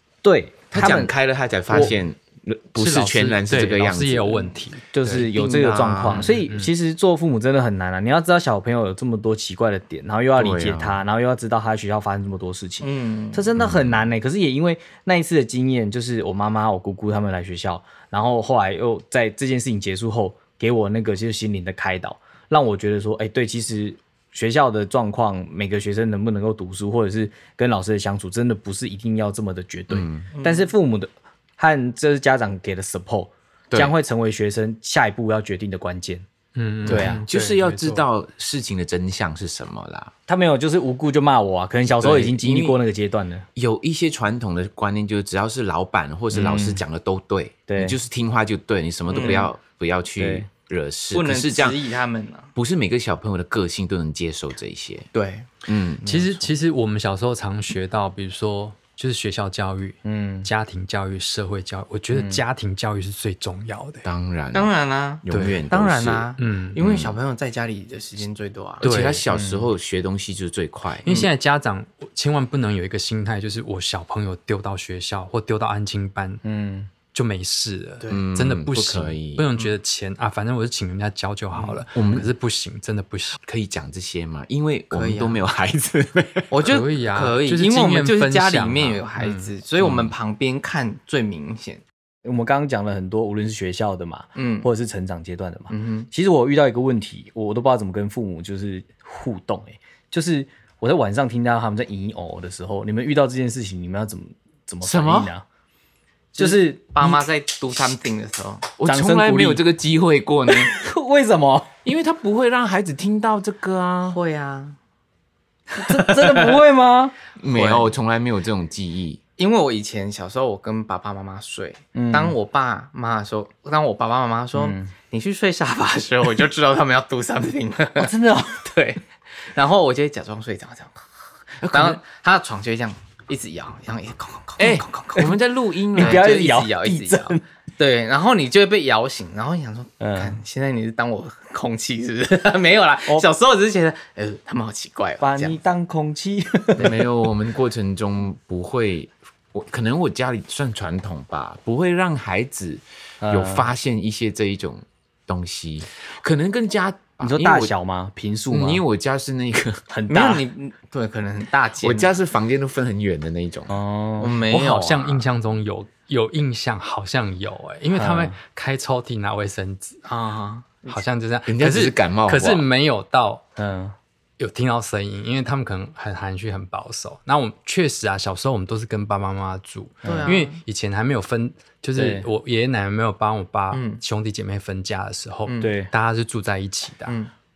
对他他讲们开了，他才发现不是老师全然是对这个样老子，师也有问题。就是有啊这个状嗯况，所以其实做父母真的很难啊。你要知道小朋友有这么多奇怪的点，然后又要理解他，然后又要知道他在学校发生这么多事情，啊嗯，这真的很难呢、欸可是也因为那一次的经验，就是我妈妈、我姑姑他们来学校，然后后来又在这件事情结束后，给我那个就是心灵的开导，让我觉得说，哎、对，其实学校的状况，每个学生能不能够读书，或者是跟老师的相处，真的不是一定要这么的绝对。嗯但是父母的和这是家长给的 support，对将会成为学生下一步要决定的关键。嗯，嗯对啊嗯就是要没错知道事情的真相是什么啦。他没有就是无故就骂我啊，可能小时候对已经经历因为过那个阶段了。有一些传统的观念，就是只要是老板或是老师讲的都对，嗯对你就是听话就对，你什么都不要、不要去对惹事，不能可是这样质。疑他们啊。不是每个小朋友的个性都能接受这一些，对，嗯，其实其实我们小时候常学到，比如说就是学校教育、嗯，家庭教育、社会教育，我觉得家庭教育是最重要的。当然，当，然啦，永远都当然是啦，嗯，因为小朋友在家里的时间最多啊。而对且他小时候学东西就是最快，因为现在家长千万不能有一个心态，就是我小朋友丢到学校或丢到安亲班，嗯，就没事了。对嗯真的不行，可以能觉得钱啊，反正我是请人家教就好了。我们可是不行，真的不行。可以讲这些吗？因为我可以们啊都没有孩子，我觉得可以啊可以，就是因为我们就经验是分享家啊嗯里面有孩子，所以我们旁边看最明显。我们刚刚讲了很多，无论是学校的嘛，嗯或者是成长阶段的嘛。嗯其实我遇到一个问题，我都不知道怎么跟父母就是互动、欸，就是我在晚上听到他们在嘤嘤哦哦的时候，你们遇到这件事情，你们要怎么怎么反应啊？就是哼，爸妈在 do something 的时候，我掌声从来鼓没励有这个机会过呢，为什么 因为他不会让孩子听到这个啊，会啊，真的不会吗？没有，我从来没有这种记忆，因为我以前小时候我跟爸爸妈妈睡，嗯当我爸妈的时候，当我爸爸妈妈说、嗯你去睡沙发的时候，我就知道他们要 do something 了。哦真的、 对，然后我就会假装睡着这样，然后他的床就会这样一直摇，然后一直空空空，哎空空我空，们在录音 呢你不要哎就一一直直摇摇，地一直摇。对，然后你就会被摇醒，然后你想说，嗯看现在你是当我空气是不是？ 没有啦，小时候只是觉得，呃，他们好奇怪把哦，这你样。当空气。没有，我们过程中不会，我可能我家里算传统吧，不会让孩子有发现一些这一种东西，可能跟家你说啊因为大我小吗？平数嗯吗？因为我家是 那个，很没有大，你你，对，可能很大间。我家是房间都分很远的那一种。我哦，没有我啊、好像印象中有有印象，好像有哎、因为他们开抽屉拿卫生纸，啊，好像就这样。人家可只是感冒可好是不好没有到嗯，有听到声音，因为他们可能很含蓄、很保守。那我们确实啊，小时候我们都是跟爸爸妈妈住，对啊因为以前还没有分，就是对我爷爷奶奶没有帮我爸嗯兄弟姐妹分家的时候，对大家是住在一起的啊、嗯